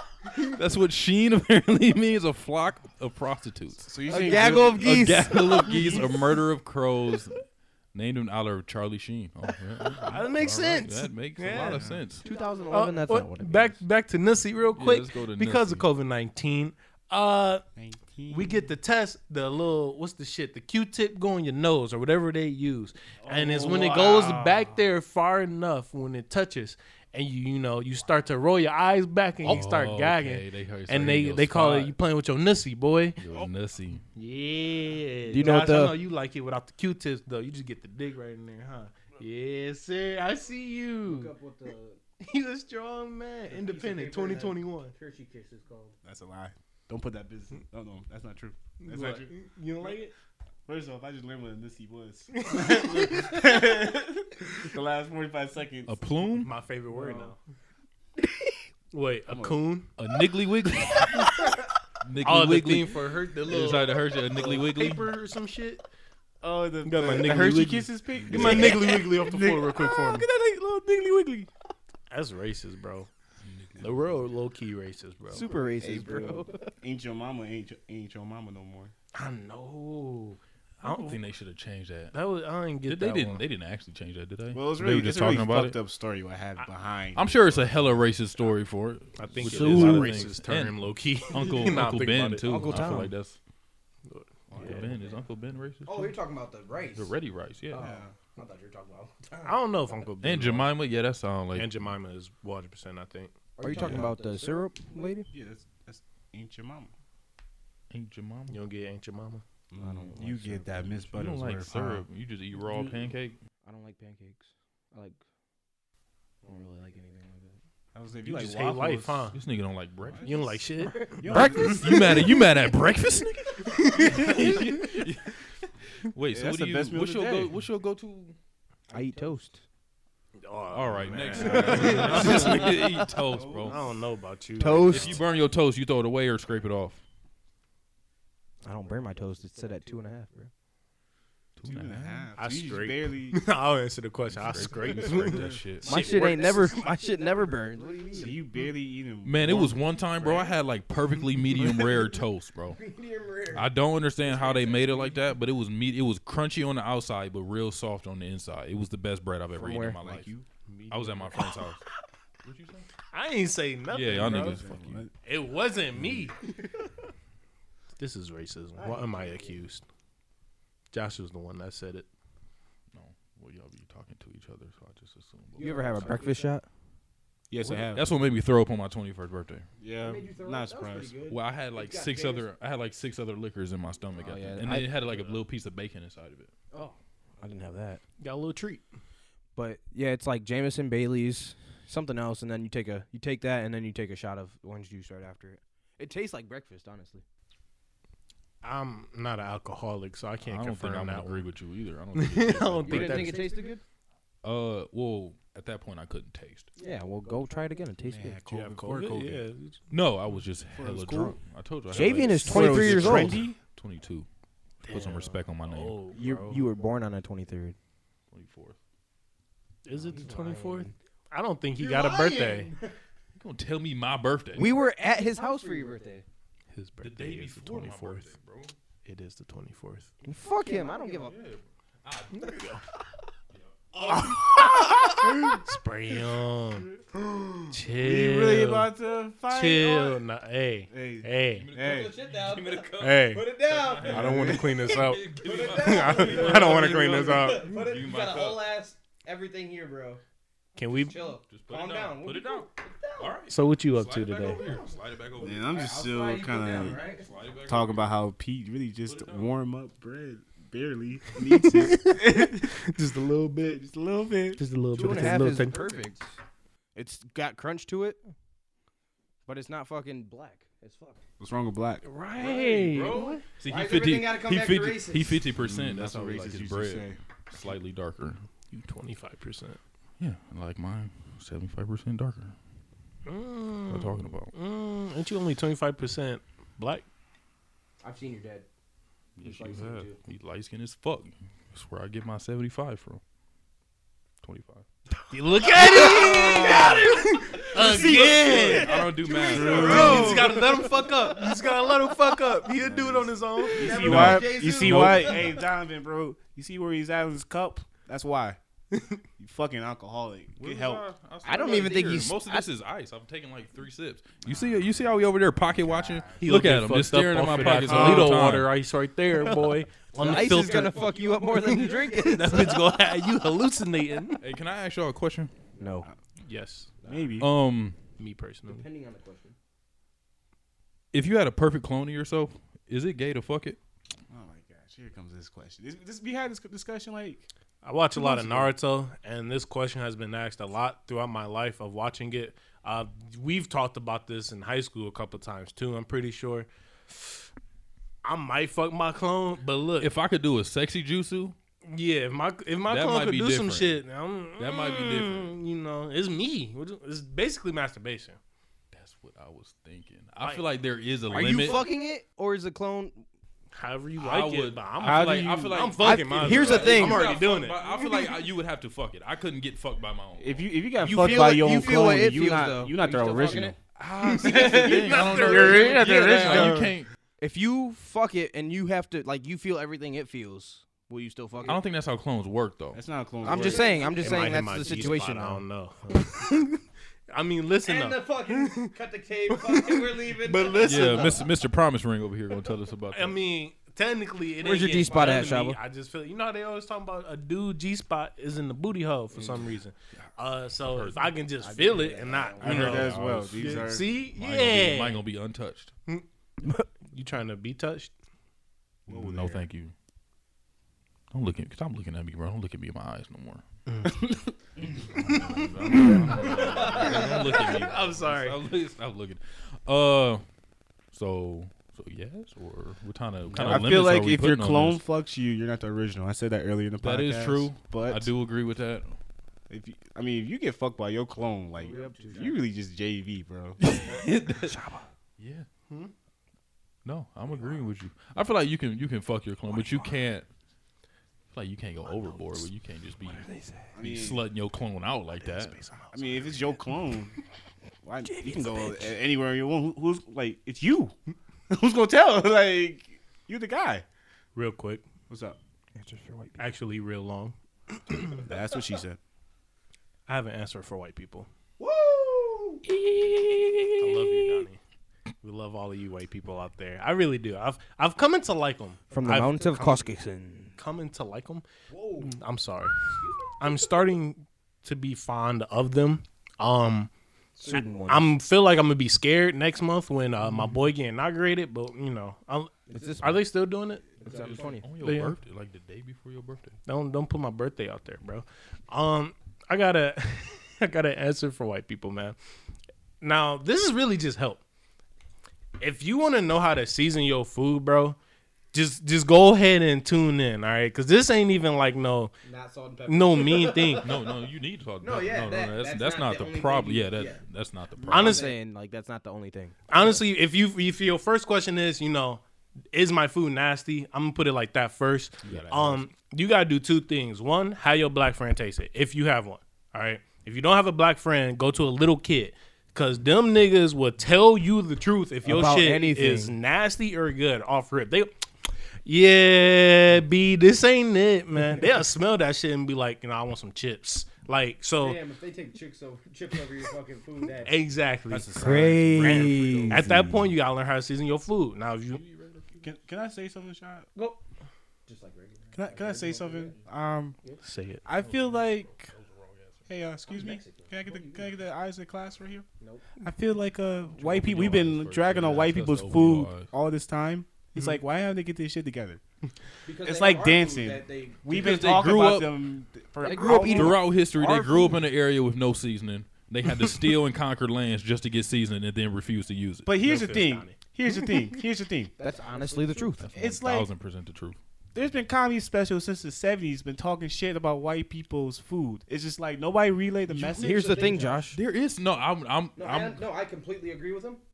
That's what Sheen apparently means. A flock of prostitutes. So you saying Gaggle of A geese. gaggle of geese, a murder of crows, named in honor of Charlie Sheen. Oh, yeah, that makes all right, sense. That makes a lot of sense. 2011. that's Uh, not what it back back to nussy real quick let's go to because nussy. of COVID nineteen. Uh, Good? we get the test, the little what's the shit, the Q-tip go on your nose or whatever they use, and it's when it goes back there far enough when it touches, and you you know you start to roll your eyes back and you Oh, start gagging, okay, they heard- so and you they go they call it spot. you playing with your nussy boy. Yo, nussy. Yeah, Do you know Josh, what the- I know you like it without the Q-tips though. You just get the dick right in there, huh? Yes, sir. I see you. Up with the He's a strong man, independent, paper that- 2021. Hershey Kiss is called. That's a lie. Don't put that business. No, no, that's not true. That's not What? true. You don't like it? First off, I just learned what a nussy was. the last 45 seconds. A plume? My favorite word now. Wait, a coon? A niggly wiggly? niggly Oh, the wiggly. thing for her, the Is little that to hurt you? A niggly wiggly? paper or some shit. Oh, the, got my the, the niggly Hershey wiggly. Kisses pick. Get my niggly wiggly off the floor real quick for me. little niggly wiggly. That's racist, bro. The world low key racist, bro. Super racist, bro. Ain't your mama, ain't your, ain't your mama no more. I know. I don't think they should have changed that. That was I didn't get Did that they didn't. one. They didn't actually change that, did they? Well, it's They really were just just it's a really talking about fucked it. up story. What happened behind? I'm sure it's a hella racist story for it. I think Which it's it a is a lot of racist things. term, And low key. Uncle Uncle Ben too. Uncle I feel Tom. like that's. Yeah, Ben is Uncle Ben racist? Oh, you're talking about the rice. the Ready Rice, yeah. Oh, I thought you were talking about. I don't know if Uncle Ben And Jemima, yeah, that sound like and Jemima is 100. percent I think. Are you talking about the syrup lady? Yeah, that's, that's ain't your mama. Ain't Jemima. You don't get Aunt Jemima. I don't Mm, you get that Miss You don't Butterworth. like huh? syrup. You just eat raw pancake. I don't like pancakes. I like. I don't really like anything like that. I was like, You, you just like hate life, huh? This nigga don't like breakfast. You don't like shit. breakfast? you mad at you mad at breakfast, nigga? Wait, so that's what the do you, best meal what's of the your go day. what's your go to I eat toast. All right, next this nigga eat toast, bro. I don't know about you. If you burn your toast, you throw it away or scrape it off. I don't burn my toast. It's set at two and a half, bro. two and a half. I So you just scrape. barely. I'll answer the question. I scrape. Scrape that shit. My shit, ain't never. My shit never burns. So you barely eating. Man, it was one time, bro. I had like perfectly medium rare toast, bro. Medium rare. I don't understand how they made it like that, but it was meat. It was crunchy on the outside, but real soft on the inside. It was the best bread I've ever eaten in my life. I was at my friend's house. I ain't say nothing. Yeah, y'all bro. niggas. Fuck you. It wasn't me. Mm. this is racism. What am I accused? Josh was the one that said it. No, well, y'all be talking to each other, so I just assume. You ever have a breakfast shot? Yes, I have. That's what made me throw up on my 21st birthday. yeah, Made you not throw up? That was surprised. pretty good. Well, I had like got six gas. other, I had like six other liquors in my stomach, Oh, I think. yeah, and I- it had like a little piece of bacon inside of it. I didn't have that. Got a little treat. But yeah, it's like Jameson Bailey's, something else, and then you take a you take that, and then you take a shot of orange juice right after it. It tastes like breakfast, honestly. I'm not an alcoholic, so I can't I don't confirm think I'm gonna that. agree One. with you either. I don't think. I don't You think didn't that's think it tasted good? uh, well, at that point, I couldn't taste. Yeah, well, go try it again. It tastes Man, good. Do you have COVID, before COVID. COVID? Yeah. No, I was just it was hella cool. drunk. I told you. I had, Javian like, is 23 years old. Trendy? 22. Put some respect on my name. Oh, You bro. you were born on the 23rd. 24th. is it the 24th? I don't think he got a birthday. You gonna tell me my birthday? We were at his house for your birthday. His the birthday day is the before 24th. 24th. bro. It is the 24th. Fuck him. I don't give a. Spray on. Chill. You really about to fight? Chill. Nah, hey. Hey. Hey. Hey, Hey. Put it down. I don't want to clean this up. Put it I down. don't want to clean this up. Put it. You You my got a cup. whole ass everything here, bro. Can we? Chill. Just put Calm it down. down. Put it down. All right. So what you up Slide to it back today? over here. Slide it back over. man, here. I'm just still kind of Slide it back talking about how Pete really just warm up bread barely needs it, just a little bit, just a little bit. Just a little Two bit. and a Just half a little is thing. perfect. It's got crunch to it, but it's not fucking black as fuck. What's wrong with black? Right. Bro. See, he Why does everything 50, gotta come he back to 50, he racist? 50 percent. Mm, that's Mm, That's how what we like racists his used to bread. say. Slightly darker. You 25%. Yeah, I like mine, seventy-five percent darker. What I'm talking about? Mm, ain't you only 25% black? I've seen your dad. Yes, light you skinned have. too. He light skinned as fuck. That's where I get my seventy-five from. Twenty-five. You look at him. Again. I don't do math. You just gotta let him fuck up. You just gotta let him fuck up. He'll do it on his own. You see No. why? You see Nope. why? Hey, Donovan, bro. You see where he's at in his cup? That's why. you fucking alcoholic. Get help. I don't even think he's- Most of this is ice. I'm taking like three sips. You see, you see how he over there pocket watching. Look looking at him, fucked just staring up at off my of pockets. that all the Alito time. water ice right there, boy. On the Ice filter. is gonna fuck you up more than the drink is. that bitch gonna have you hallucinating. Hey, can I ask y'all a question? No. Yes, Maybe. Um, me personally. Depending on the question. if you had a perfect clone of yourself, is it gay to fuck it? Oh my gosh, here comes this question. This, this we had this discussion like I watch a lot of Naruto, and this question has been asked a lot throughout my life of watching it. Uh, we've talked about this in high school a couple times too. I'm pretty sure. I might fuck my clone, but look, if If I could do a sexy jutsu, yeah, if my if my That clone might could be do some shit, different. I'm, That might be different. mm, You know, it's me. We're just- It's basically masturbation. that's what I was thinking. I feel like there is a Are limit. you fucking it or is the clone? However you I like it, would- but I'm feel how do like, I you- feel like I'm I'm fucking. fucking- mine, here's bro. the thing. I'm already doing it. But I feel like I- you would have to fuck it. I couldn't get fucked by my own. if you if you got You fucked feel by it- your you own feel what clone, it you feels, though. not you not the You still fucking original. it? Ah, see, that's the thing. I don't know. You're- you're- Yeah, you're- you can't. If you fuck it and you have to like you feel everything it feels, will you still fuck I it? don't think that's how clones work though. That's not a clone. I'm word. just saying. I'm just It might saying hit that's my the G-spot, situation. I now. don't know. I mean, listen And up. the fucking cut the tape. Fucking, we're leaving. But listen, Yeah, Mr. Mr. Promise Ring over here gonna tell us about that. I mean, technically, it Where's ain't your getting G-spot done at, to me. Shabba? I just feel you know how they always talking about a dude G spot is in the booty hole for some reason. Uh, so if I can just feel it and not, I you heard that know, as well. These are see, Mine gonna be- yeah, Mine gonna be untouched. you trying to be touched? no, thank you. Don't look at stop looking at me, bro. Don't look at me in my eyes no more. Mm. Don't look at me. I'm sorry. Stop, look- stop looking. Uh, so so yes or what kind of what kind I of feel limits are like we if your putting on clone this? fucks you, you're not the original. I said that earlier in the podcast. That is true. But I do agree with that. If you, I mean, if you get fucked by your clone, like you really just JV, bro. Yeah. Hmm? No, I'm agreeing with you. I feel like you can you can fuck your clone, but you can't. I feel like you can't go overboard. Where you can't just be, I be mean, slutting your clone out like that. I mean, if it's your clone, why you can go a- anywhere you want. Who- Who's like it's you? Who's gonna tell? Like you the guy. Real quick, What's up? actually, real long. That's what she said. I have an answer for white people. Woo! I love you, Donnie. We love all of you white people out there. I really do. I've I've come into like them From the I've mountains of Koskisen. Coming to like them. I'm sorry. I'm starting to be fond of them. Um, Certain ones. I'm feel like I'm gonna be scared next month when uh, my boy get inaugurated. But you know, I'm, are they still doing it? September 20th. On your Yeah. birthday, like the day before your birthday. Don't don't put my birthday out there, bro. Um, I gotta I gotta answer for white people, man. Now this is really just help. If you want to know how to season your food, bro, just just go ahead and tune in, all right? Because this ain't even like no Not salt and pepper. no mean thing. No, no, you need to talk. No, yeah, no, that- no, that's, that's that's not not, the only the thing problem. you- Yeah, that yeah. that's not the problem. I'm Honestly, saying like that's not the only thing. honestly, if you if your first question is, you know, is my food nasty? I'm gonna put it like that first. gotta Um, you gotta do two things. One, how your black friend tastes it, if you have one. All right. If you don't have a black friend, go to a little kid, cause them niggas will tell you the truth if your About shit anything. is nasty or good off rip. They, yeah, b this ain't it, man. They'll smell that shit and be like, you know, I want some chips. Like so, Damn, if they take chicks over, chips over your fucking food, that exactly. Crazy. At that point, you gotta learn how to season your food. Now, if you Can, can I say something, Shot? just like regular. Can I can I say something? Um, say it, I feel like. Hey, uh, excuse me. Can I get the can I get the eyes of the class right here? Nope. I feel like uh, white people. your We've been eyes first, dragging on yeah, white that's people's open food your eyes. all this time. Mm-hmm. It's like, why haven't they get this shit together? Because It's they like have our food dancing. that they- We've Because been they talking grew about up- them th- for They grew up how eating- long? Throughout history, they Our grew up in an area with no seasoning. They had to steal and conquer lands just to get seasoning, and then refuse to use it. But here's the fist, thing. Donnie. Here's the thing. Here's the thing. That's honestly the truth. It's like thousand percent the truth. there's been comedy specials since the '70s been talking shit about white people's food. It's just like nobody relayed the message. Here's the thing, Josh. There is no. I'm. I'm. No, I, I'm no, I completely agree with him.